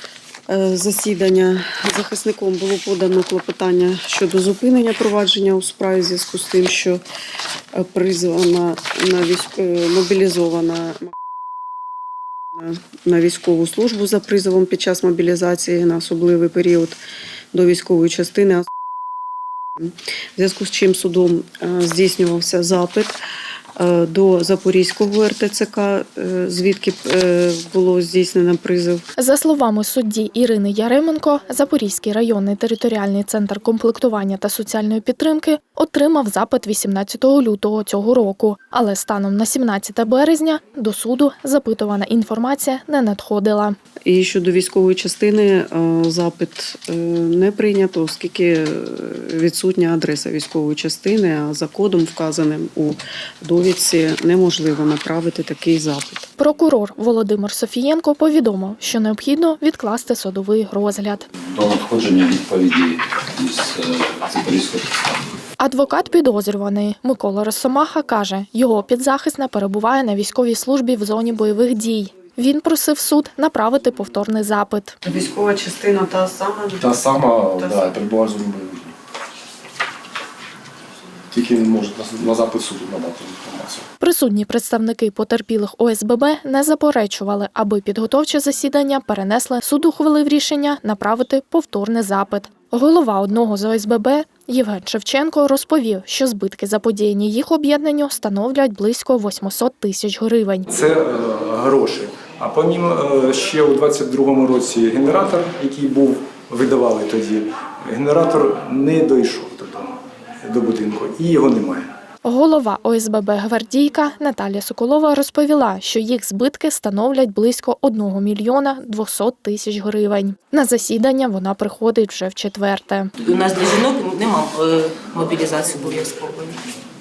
е, засідання захисником було подано клопотання щодо зупинення провадження у справі в зв'язку з тим, що е, призвана на е, мобілізована на- військову службу за призовом під час мобілізації на особливий період до військової частини. В зв'язку з чим судом е, здійснювався запит до Запорізького РТЦК, е, звідки е, було здійснено призов. За словами судді Ірини Яременко, Запорізький районний територіальний центр комплектування та соціальної підтримки отримав запит 18 лютого цього року, але станом на 17 березня до суду запитувана інформація не надходила. І щодо військової частини е, запит е, не прийнято, оскільки е, відсутня адреса військової частини, а за кодом вказаним у довідці неможливо направити такий запит. Прокурор Володимир Софієнко повідомив, що необхідно відкласти судовий розгляд. до надходження відповіді із е, Запорізького. Адвокат підозрюваний Микола Росомаха каже, його підзахисна перебуває на військовій службі в зоні бойових дій. Він просив суд направити повторний запит. Військова частина та сама Та сама, Та да, перебуває в зоні бойових дій. Тільки він може на- запит суду надати інформацію. Присутні представники потерпілих ОСББ не заперечували, аби підготовче засідання перенесли. Суд ухвалив рішення направити повторний запит. Голова одного з ОСББ Євген Шевченко розповів, що збитки заподіяні їх об'єднанню становлять близько 800 тисяч гривень. Це е, гроші. А по ним е, ще у 22-му році генератор, який був, видавали тоді, генератор не дійшов до будинку, і його немає. Голова ОСББ Гвардійка Наталія Соколова розповіла, що їх збитки становлять близько 1 мільйона 200 тисяч гривень. На засідання вона приходить вже в четверте. У нас для жінок нема е, мобілізації обов'язкової.